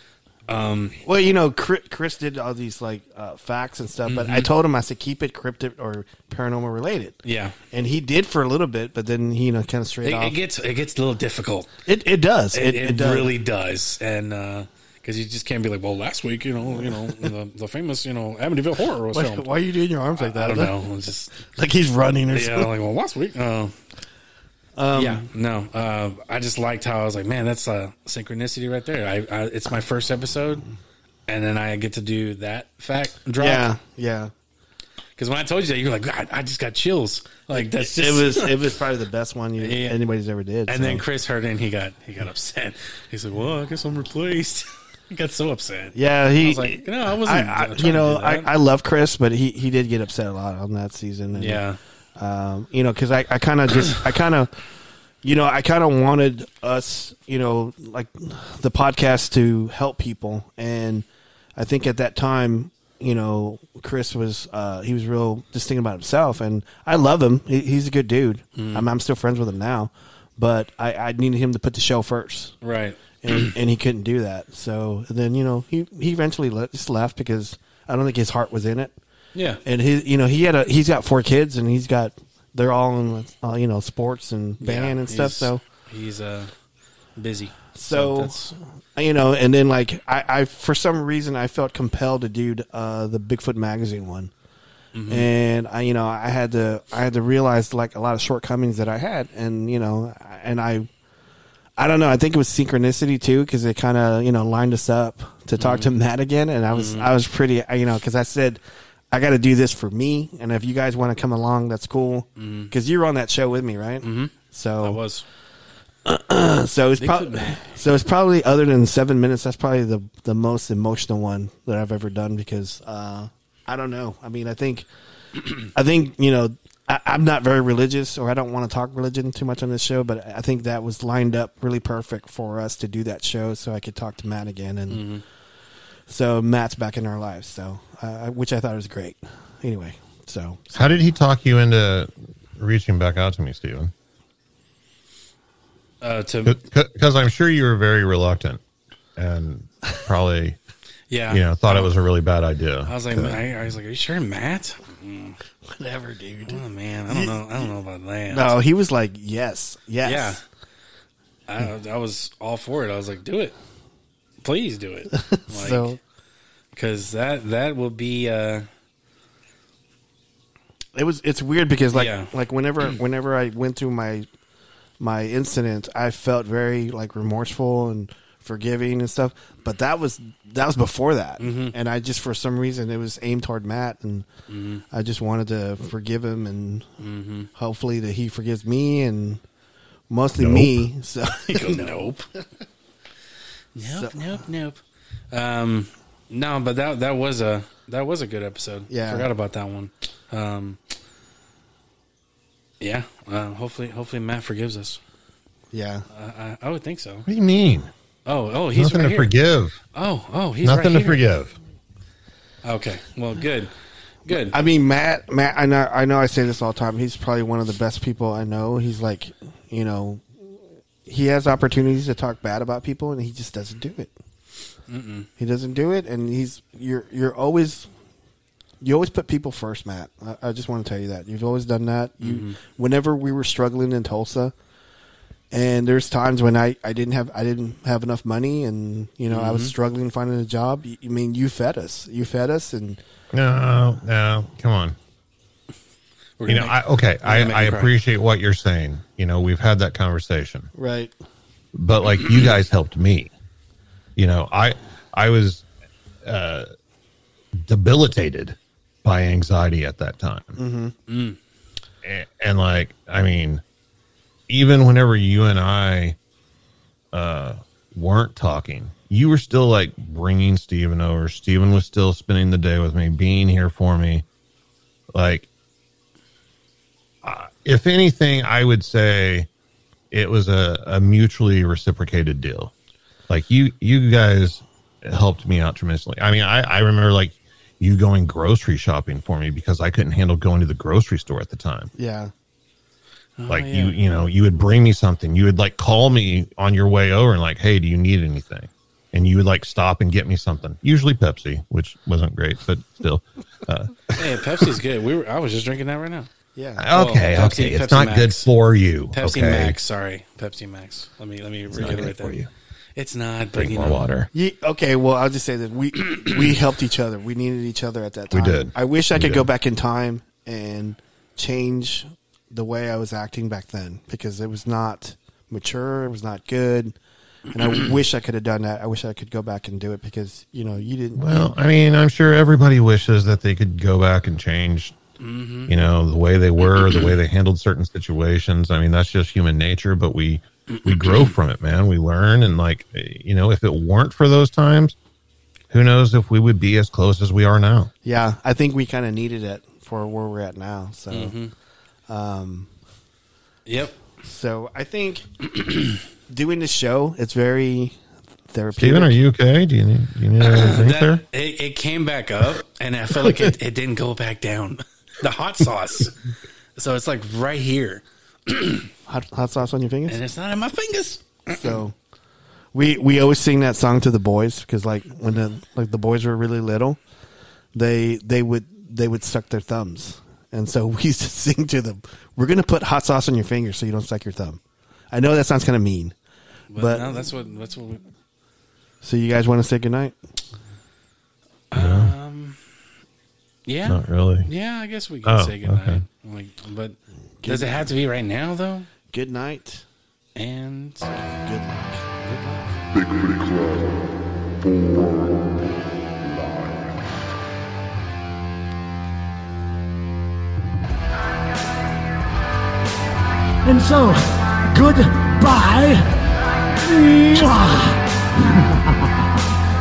Well, you know, Chris, Chris did all these like uh, facts and stuff, but I told him I said keep it cryptic or paranormal related. Mm-hmm. Yeah. and he did for a little bit, but then he you know kind of straight It, off. it It, gets it gets a little difficult. it, does. It, It, it, it does. really does, and because you just can't be like, well, last week, you know, you know, the, the famous, you know, Amityville horror was Why, filmed. why are you doing your arms like that? I don't know. It's just Like he's running or yeah, something. like well, last week. Uh, Um, yeah, no. Uh, I just liked how I was like, man, that's a synchronicity right there. I, I it's my first episode, and then I get to do that fact drop. Yeah, yeah. because when I told you that, you were like, God, I just got chills. Like that's It just. was it was probably the best one you, Yeah. anybody's ever did. and so. then Chris heard it, and he got he got upset. He said, "Well, I guess I'm replaced." he got so upset. yeah, he. I was like, no, I wasn't. I, I, trying you know, to do that." I, I love Chris, but he, he did get upset a lot on that season. And, yeah, um, you know, because I, I kind of just, I kind of, you know, I kind of wanted us, you know, like the podcast to help people. And I think at that time, you know, Chris was, uh, he was real just thinking about himself. And I love him. He, he's a good dude. I'm, I'm still friends with him now. But I, I needed him to put the show first right. and, and he couldn't do that. So then, you know, he, he eventually le- just left because I don't think his heart was in it. Yeah. And he, you know, he had a, he's got four kids and he's got, they're all in, uh, you know, sports and band Yeah, and stuff. he's- So, he's uh busy. so, that's- you know, and then like, I, I, for some reason I felt compelled to do, uh, the Bigfoot magazine one. Mm-hmm. And I, you know, I had to, I had to realize like a lot of shortcomings that I had and, you know, I- and I, I don't know. I think it was synchronicity too, because it kind of you know lined us up to talk to Mm-hmm. Matt again, and I was I was pretty you know because I said I got to do this for me, and if you guys want to come along, that's cool. Because you were on that show with me, right? Mm-hmm. Mm-hmm. I So was so it's Bigfoot probably Matt. so it's probably other than seven minutes. That's probably the the most emotional one that I've ever done because uh, I don't know. I mean, I think I think you know I, I'm not very religious, or I don't want to talk religion too much on this show. But I think that was lined up really perfect for us to do that show, so I could talk to Matt again, and Mm-hmm. so Matt's back in our lives, so uh, which I thought was great. Anyway, so How did he talk you into reaching back out to me, Steven? uh to Because I'm sure you were very reluctant and probably, yeah. you know, thought it was a really bad idea. I was like, to- I, I was like, are you sure, Matt? Whatever, dude. Oh man, I don't know. I don't know about that. no, Oh, he was like, yes, yes, Yeah. I, I was all for it. I was like, do it, please do it. Like, so. because that that will be uh it was it's weird because like Yeah. like whenever whenever I went through my my incident, I felt very like remorseful and forgiving and stuff. But that was that was before that, and I just for some reason it was aimed toward Matt, and I just wanted to forgive him, and hopefully that he forgives me and mostly me. So nope. Nope, nope, nope. Um, no, but that that was a that was a good episode. Yeah. forgot about that one. Um, yeah, uh, hopefully, hopefully Matt forgives us. yeah, I, I, I would think so. what do you mean? Oh, oh, he's Nothing right to here. forgive. Oh, oh, he's Nothing right to forgive. here. Okay, well, good, good. I mean Matt. Matt, I know I know I say this all the time. He's probably one of the best people I know. He's like you know. He has opportunities to talk bad about people, and he just doesn't do it. He doesn't do it, and he's you're you're always you always put people first, Matt. I, I just want to tell you that you've always done that. You whenever we were struggling in Tulsa, and there's times when I, I didn't have I didn't have enough money, and you know I was struggling finding a job. You, I mean, you fed us, you fed us, and No, no, come on. We're You gonna know, make- I, okay, I, gonna make I you cry. appreciate what you're saying. You know, we've had that conversation. right. but like you guys helped me. You know, I I was uh, debilitated by anxiety at that time, A- And, like I mean, even whenever you and I uh, weren't talking, you were still like bringing Steven over. Steven was still spending the day with me, being here for me. Like, uh, if anything, I would say it was a, a mutually reciprocated deal. Like you you guys helped me out tremendously. I mean, I, I remember like you going grocery shopping for me because I couldn't handle going to the grocery store at the time. Yeah. Like yeah. you you know, you would bring me something. You would like call me on your way over and like, "Hey, do you need anything?" And you would like stop and get me something. Usually Pepsi, which wasn't great, but still. Uh, Hey, Pepsi's good. We were, I was just drinking that right now. Yeah. okay, Pepsi- okay. It's Pepsi not good Max. for you. Pepsi okay? Max, sorry, Pepsi Max. Let me let me not reiterate good for that. you. It's not, but Drink you more know, water. Ye okay, well, I'll just say that we we helped each other. We needed each other at that We time. did. I wish I We could did. go back in time and change the way I was acting back then because it was not mature. It was not good, and I wish I could have done that. I wish I could go back and do it because you know you didn't. Well, I mean, I'm sure everybody wishes that they could go back and change, you know, the way they were, the way they handled certain situations. I mean, that's just human nature, but we we grow from it, man. We learn and like, you know, if it weren't for those times, who knows if we would be as close as we are now. Yeah, I think we kind of needed it for where we're at now. So, Mm-hmm. Yep. so I think doing the show it's very therapeutic. Steven, are you okay? Do you need do you need anything That- there? It, it came back up, and I felt like it, it didn't go back down. The hot sauce. so it's like right here, hot, hot sauce on your fingers? and it's not in my fingers. So we we always sing that song to the boys because like when the like the boys were really little, they they would they would suck their thumbs, and so we used to sing to them. We're gonna put hot sauce on your fingers so you don't suck your thumb. I know that sounds kind of mean, But, But- no, that's what that's what. We, so you guys want to say goodnight? yeah, Not really. yeah. I guess we can Oh, say goodnight. okay. Like, but does it have to be right now though? Good night. And Good luck. Bigfoot Club for life. And so, goodbye.